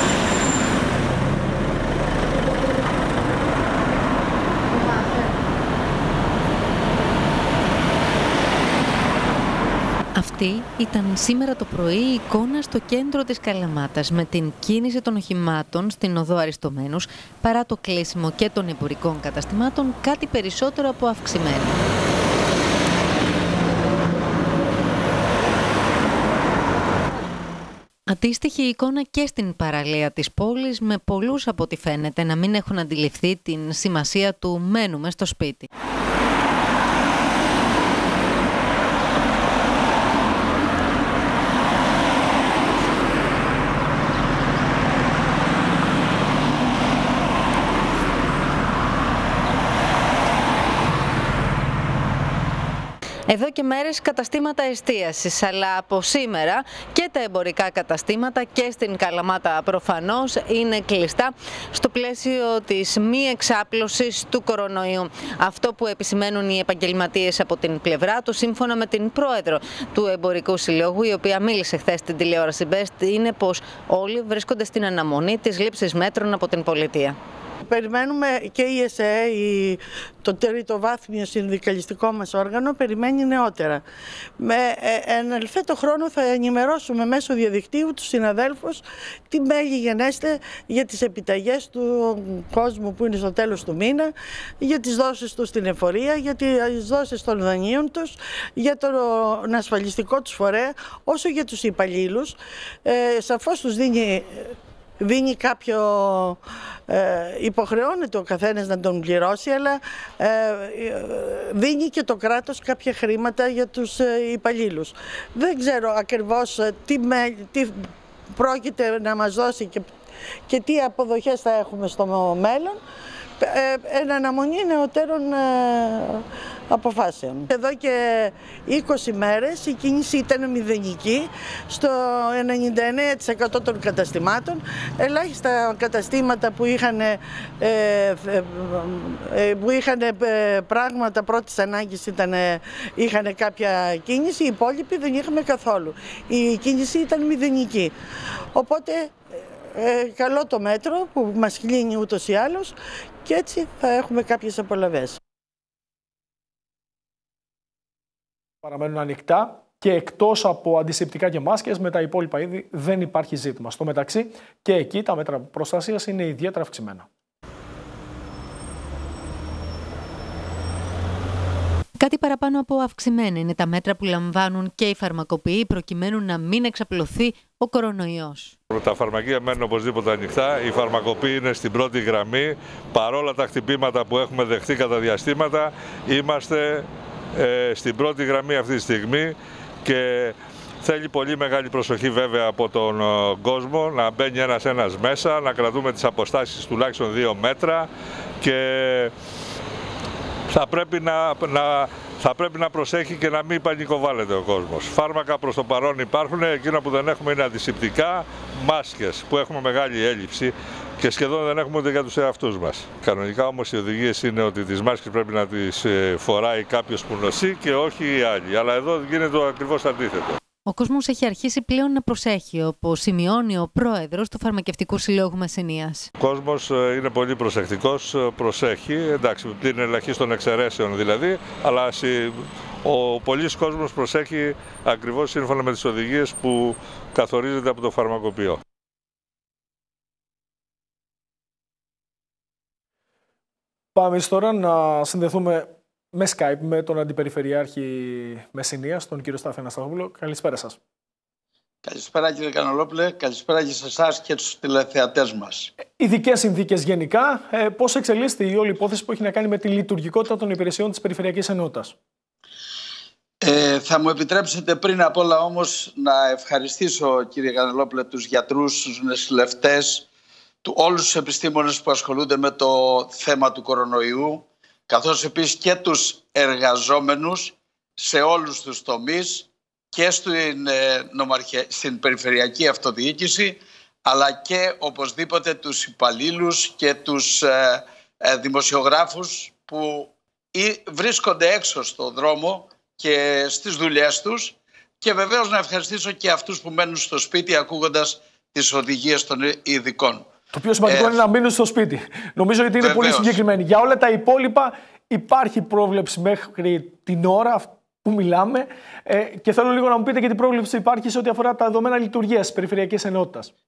Αυτή ήταν σήμερα το πρωί η εικόνα στο κέντρο της Καλαμάτας με την κίνηση των οχημάτων στην οδό Αριστομένους παρά το κλείσιμο και των εμπορικών καταστημάτων κάτι περισσότερο από αυξημένο. Αντίστοιχη εικόνα και στην παραλία της πόλης με πολλούς από ό,τι φαίνεται να μην έχουν αντιληφθεί την σημασία του μένουμε στο σπίτι. Εδώ και μέρες καταστήματα εστίασης, αλλά από σήμερα και τα εμπορικά καταστήματα και στην Καλαμάτα προφανώς είναι κλειστά στο πλαίσιο της μη εξάπλωσης του κορονοϊού. Αυτό που επισημαίνουν οι επαγγελματίες από την πλευρά τους, σύμφωνα με την πρόεδρο του Εμπορικού Συλλόγου, η οποία μίλησε χθες στην τηλεόραση Best, είναι πως όλοι βρίσκονται στην αναμονή της λήψης μέτρων από την πολιτεία. Περιμένουμε και η ΕΣΕ, το τρίτο βάθμιο συνδικαλιστικό μας όργανο, περιμένει νεότερα. Με ε, ελφέτο χρόνο θα ενημερώσουμε μέσω διαδικτύου τους συναδέλφους τι μέλη γενέστε για τις επιταγές του κόσμου που είναι στο τέλος του μήνα, για τις δόσεις τους στην εφορία, για τις δόσεις των δανείων τους, για τον ασφαλιστικό τους φορέα, όσο για τους υπαλλήλους. Ε, σαφώς τους δίνει δίνει κάποιο, ε, υποχρεώνεται ο καθένας να τον πληρώσει, αλλά ε, δίνει και το κράτος κάποια χρήματα για τους ε, υπαλλήλους. Δεν ξέρω ακριβώς ε, τι, με, τι πρόκειται να μας δώσει και, και τι αποδοχές θα έχουμε στο μέλλον. Ε, εν αναμονή νεωτέρων ε, αποφάσεων. Εδώ και 20 μέρες η κίνηση ήταν μηδενική στο 99% των καταστημάτων. Ελάχιστα καταστήματα που είχαν, ε, που είχαν πράγματα πρώτης ανάγκης ήταν, είχαν κάποια κίνηση, οι υπόλοιποι δεν είχαμε καθόλου. Η κίνηση ήταν μηδενική. Οπότε ε, καλό το μέτρο που μας κλείνει ούτως ή άλλως και έτσι θα έχουμε κάποιες απολαβές. Παραμένουν ανοιχτά και εκτός από αντισηπτικά και μάσκες με τα υπόλοιπα είδη δεν υπάρχει ζήτημα. Στο μεταξύ και εκεί τα μέτρα προστασίας είναι ιδιαίτερα αυξημένα. Κάτι παραπάνω από αυξημένα είναι τα μέτρα που λαμβάνουν και οι φαρμακοποιοί προκειμένου να μην εξαπλωθεί ο κορονοϊός. Τα φαρμακεία μένουν οπωσδήποτε ανοιχτά, οι φαρμακοποιοί είναι στην πρώτη γραμμή. Παρόλα τα χτυπήματα που έχουμε δεχτεί κατά διαστήματα, είμαστε ε, στην πρώτη γραμμή αυτή τη στιγμή και Θέλει πολύ μεγάλη προσοχή βέβαια από τον ε, κόσμο να μπαίνει ένας ένας μέσα, να κρατούμε τις αποστάσεις τουλάχιστον δύο μέτρα και θα πρέπει να, να, θα πρέπει να προσέχει και να μην πανικοβάλλεται ο κόσμος. Φάρμακα προς το παρόν υπάρχουν, εκείνα που δεν έχουμε είναι αντισηπτικά, μάσκες που έχουμε μεγάλη έλλειψη και σχεδόν δεν έχουμε ούτε για τους εαυτούς μας. Κανονικά όμως οι οδηγίες είναι ότι τις μάσκες πρέπει να τις ε, φοράει κάποιος που νοσεί και όχι οι άλλοι. Αλλά εδώ γίνεται το ακριβώς αντίθετο. Ο κόσμος έχει αρχίσει πλέον να προσέχει, όπως σημειώνει ο πρόεδρος του Φαρμακευτικού Συλλόγου Μεσσηνίας. Ο κόσμος ε, είναι πολύ προσεκτικός, ε, προσέχει, εντάξει, πλην ελαχίστων εξαιρέσεων δηλαδή, αλλά ο πολλής κόσμος προσέχει ακριβώς σύμφωνα με τις οδηγίες που καθορίζεται από το φαρμακοποιό. Πάμε τώρα να συνδεθούμε με Skype με τον Αντιπεριφερειάρχη Μεσσηνίας, τον κύριο Στάθη Ανασταθόπουλο. Καλησπέρα σας. Καλησπέρα κύριε Κανολόπουλε, καλησπέρα και σε εσάς και τους τηλεθεατές μας. Ειδικές συνθήκες γενικά, ε, πώς εξελίσσεται η όλη υπόθεση που έχει να κάνει με τη λειτουργικότητα των υπηρεσιών της Περιφερειακής Ενότητας; Ε, θα μου επιτρέψετε πριν απ' όλα όμως να ευχαριστήσω κύριε Κανελόπουλε τους γιατρούς, τους νεσλευτές, του, όλους τους επιστήμονες που ασχολούνται με το θέμα του κορονοϊού καθώς επίσης και τους εργαζόμενους σε όλους τους τομείς και στην, ε, στην περιφερειακή αυτοδιοίκηση αλλά και οπωσδήποτε τους υπαλλήλους και τους ε, ε, δημοσιογράφους που βρίσκονται έξω στο δρόμο και στις δουλειές τους και βεβαίως να ευχαριστήσω και αυτούς που μένουν στο σπίτι ακούγοντας τις οδηγίες των ειδικών. Το πιο σημαντικό ε, είναι να μείνουν στο σπίτι. Νομίζω ότι είναι πολύ συγκεκριμένη. Για όλα τα υπόλοιπα υπάρχει πρόβλεψη μέχρι την ώρα που μιλάμε. Ε, και θέλω λίγο να μου πείτε και τι πρόβλεψη υπάρχει σε ό,τι αφορά τα δεδομένα λειτουργίας της περιφερειακής ενότητας.